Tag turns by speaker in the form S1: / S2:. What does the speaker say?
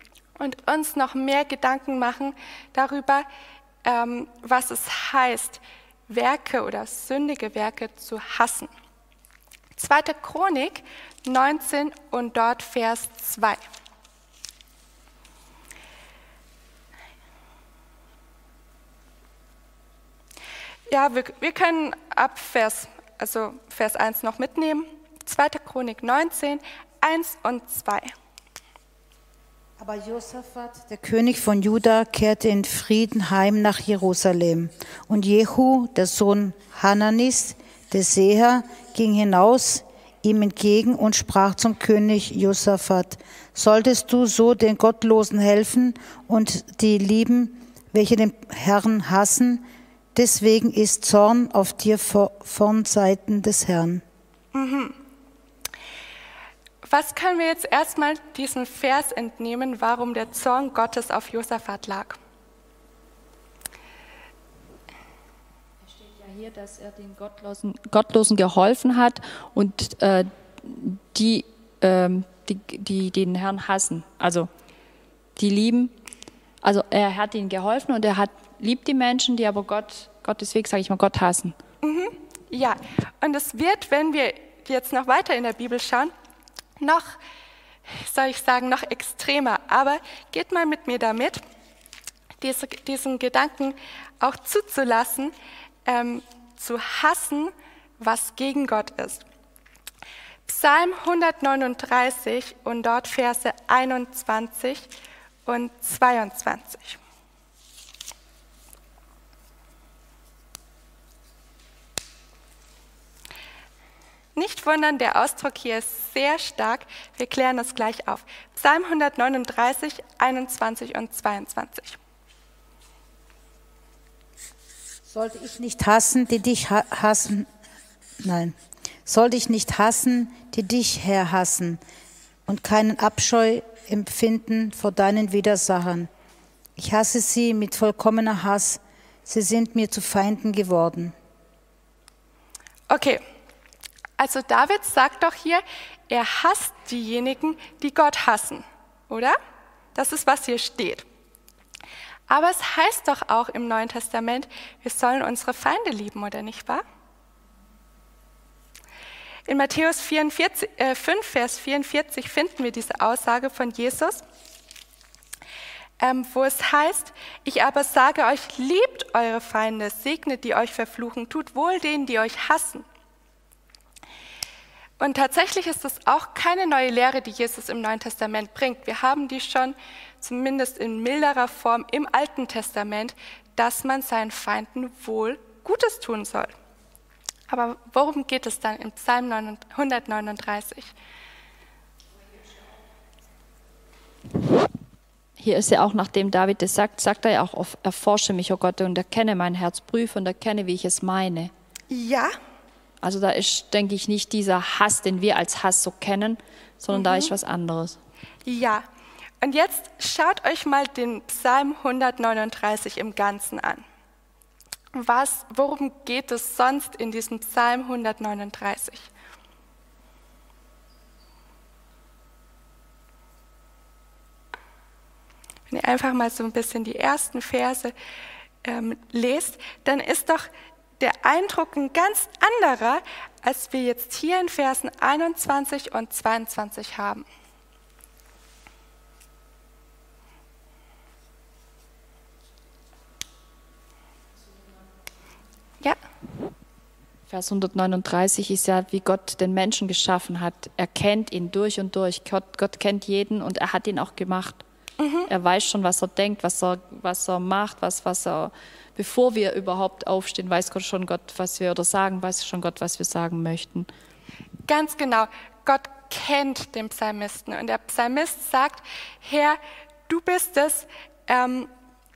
S1: und uns noch mehr Gedanken machen darüber, ähm, was es heißt, Werke oder sündige Werke zu hassen. Zweite Chronik 19 und dort Vers 2. Ja, wir, wir können ab Vers, also Vers 1 noch mitnehmen. 2. Chronik 19, 1 und 2.
S2: Aber Josaphat, der König von Juda, kehrte in Frieden heim nach Jerusalem. Und Jehu, der Sohn Hananis, der Seher, ging hinaus ihm entgegen und sprach zum König Josaphat, solltest du so den Gottlosen helfen und die lieben, welche den Herrn hassen, deswegen ist Zorn auf dir von Seiten des Herrn. Mhm.
S1: Was können wir jetzt erstmal diesen Vers entnehmen, warum der Zorn Gottes auf Josaphat lag?
S3: Es steht ja hier, dass er den Gottlosen, Gottlosen geholfen hat und äh, die, äh, die, die den Herrn hassen, also die lieben. Also er hat ihnen geholfen und er hat liebt die Menschen, die aber Gott, Gottes Weg, sage ich mal, Gott hassen.
S1: Mhm. Ja, und es wird, wenn wir jetzt noch weiter in der Bibel schauen, noch, soll ich sagen, noch extremer. Aber geht mal mit mir damit, diese, diesen Gedanken auch zuzulassen, ähm, zu hassen, was gegen Gott ist. Psalm 139 und dort Verse 21 und 22. Nicht wundern, der Ausdruck hier ist sehr stark. Wir klären das gleich auf. Psalm 139, 21 und 22.
S2: Sollte ich nicht hassen, die dich hassen, nein, sollte ich nicht hassen, die dich, Herr, hassen und keinen Abscheu empfinden vor deinen Widersachern. Ich hasse sie mit vollkommener Hass, sie sind mir zu Feinden geworden.
S1: Okay, also David sagt doch hier, er hasst diejenigen, die Gott hassen, oder? Das ist, was hier steht. Aber es heißt doch auch im Neuen Testament, wir sollen unsere Feinde lieben, oder nicht wahr? In Matthäus 44, äh, 5, Vers 44 finden wir diese Aussage von Jesus, ähm, wo es heißt, ich aber sage euch, liebt eure Feinde, segnet die euch verfluchen, tut wohl denen, die euch hassen. Und tatsächlich ist das auch keine neue Lehre, die Jesus im Neuen Testament bringt. Wir haben die schon zumindest in milderer Form im Alten Testament, dass man seinen Feinden wohl Gutes tun soll. Aber worum geht es dann im Psalm 139?
S3: Hier ist ja auch, nachdem David das sagt, sagt er ja auch, erforsche mich, o oh Gott, und erkenne mein Herz, prüfe und erkenne, wie ich es meine.
S1: Ja,
S3: also da ist, denke ich, nicht dieser Hass, den wir als Hass so kennen, sondern mhm. da ist was anderes.
S1: Ja, und jetzt schaut euch mal den Psalm 139 im Ganzen an. Was, worum geht es sonst in diesem Psalm 139? Wenn ihr einfach mal so ein bisschen die ersten Verse ähm, lest, dann ist doch der Eindruck ein ganz anderer, als wir jetzt hier in Versen 21 und 22 haben. Ja.
S3: Vers 139 ist ja, wie Gott den Menschen geschaffen hat. Er kennt ihn durch und durch. Gott, Gott kennt jeden und er hat ihn auch gemacht. Mhm. Er weiß schon, was er denkt, was er, was er macht, was, was er bevor wir überhaupt aufstehen, weiß Gott schon Gott, was wir oder sagen, weiß schon Gott, was wir sagen möchten.
S1: Ganz genau. Gott kennt den Psalmisten und der Psalmist sagt, Herr, du bist es, ähm,